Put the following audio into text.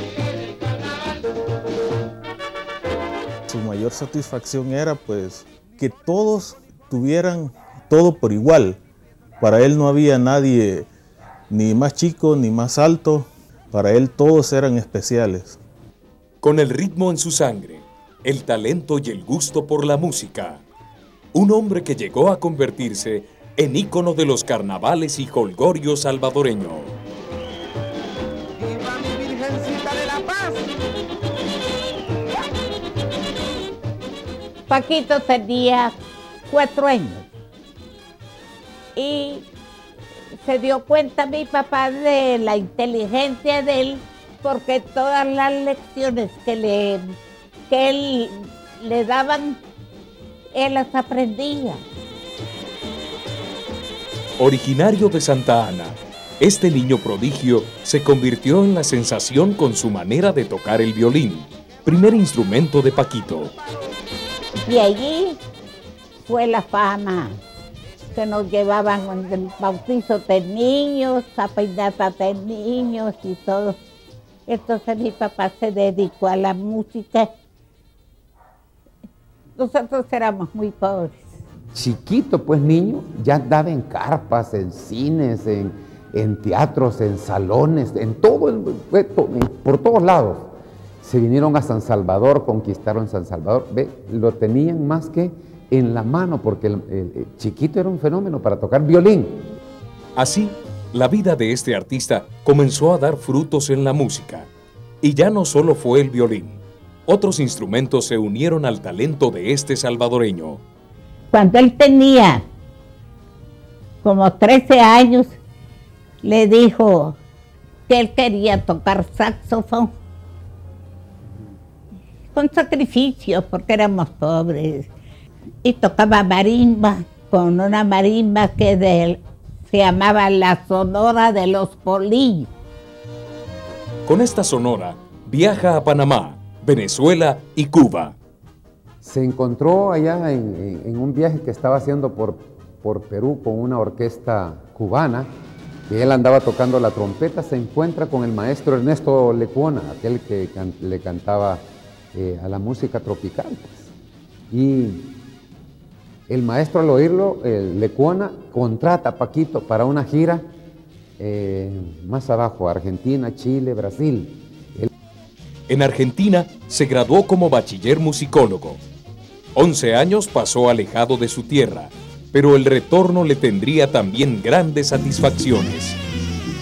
Su mayor satisfacción era pues que todos tuvieran todo por igual. Para él no había nadie ni más chico ni más alto, para él todos eran especiales. Con el ritmo en su sangre, el talento y el gusto por la música, un hombre que llegó a convertirse en ícono de los carnavales y holgorios salvadoreño. ¡Viva mi Virgencita de la Paz! Paquito tenía cuatro años y se dio cuenta mi papá de la inteligencia de él porque todas las lecciones que le que él le daban él las aprendía. Originario de Santa Ana, este niño prodigio se convirtió en la sensación con su manera de tocar el violín, primer instrumento de Paquito. Y allí fue la fama que nos llevaban en el bautizo de niños, a peinata de niños y todo. Entonces mi papá se dedicó a la música. Nosotros éramos muy pobres. Chiquito, pues niño, ya andaba en carpas, en cines, en, en teatros, en salones, en todo, el, por todos lados. Se vinieron a San Salvador, conquistaron San Salvador. Ve, lo tenían más que en la mano, porque el- el chiquito era un fenómeno para tocar violín. Así, la vida de este artista comenzó a dar frutos en la música. Y ya no solo fue el violín. Otros instrumentos se unieron al talento de este salvadoreño. Cuando él tenía como 13 años, le dijo que él quería tocar saxofón. Con sacrificio, porque éramos pobres. Y tocaba marimba, con una marimba que se llamaba la Sonora de los Polillos. Con esta sonora, viaja a Panamá, Venezuela y Cuba. Se encontró allá en, un viaje que estaba haciendo por, por Perú con una orquesta cubana, que él andaba tocando la trompeta, se encuentra con el maestro Ernesto Lecuona, aquel que le cantaba eh, a la música tropical. pues. Y el maestro al oírlo, Lecuona, contrata a Paquito para una gira eh, más abajo, Argentina, Chile, Brasil. En Argentina se graduó como bachiller musicólogo. 11 años pasó alejado de su tierra, pero el retorno le tendría también grandes satisfacciones.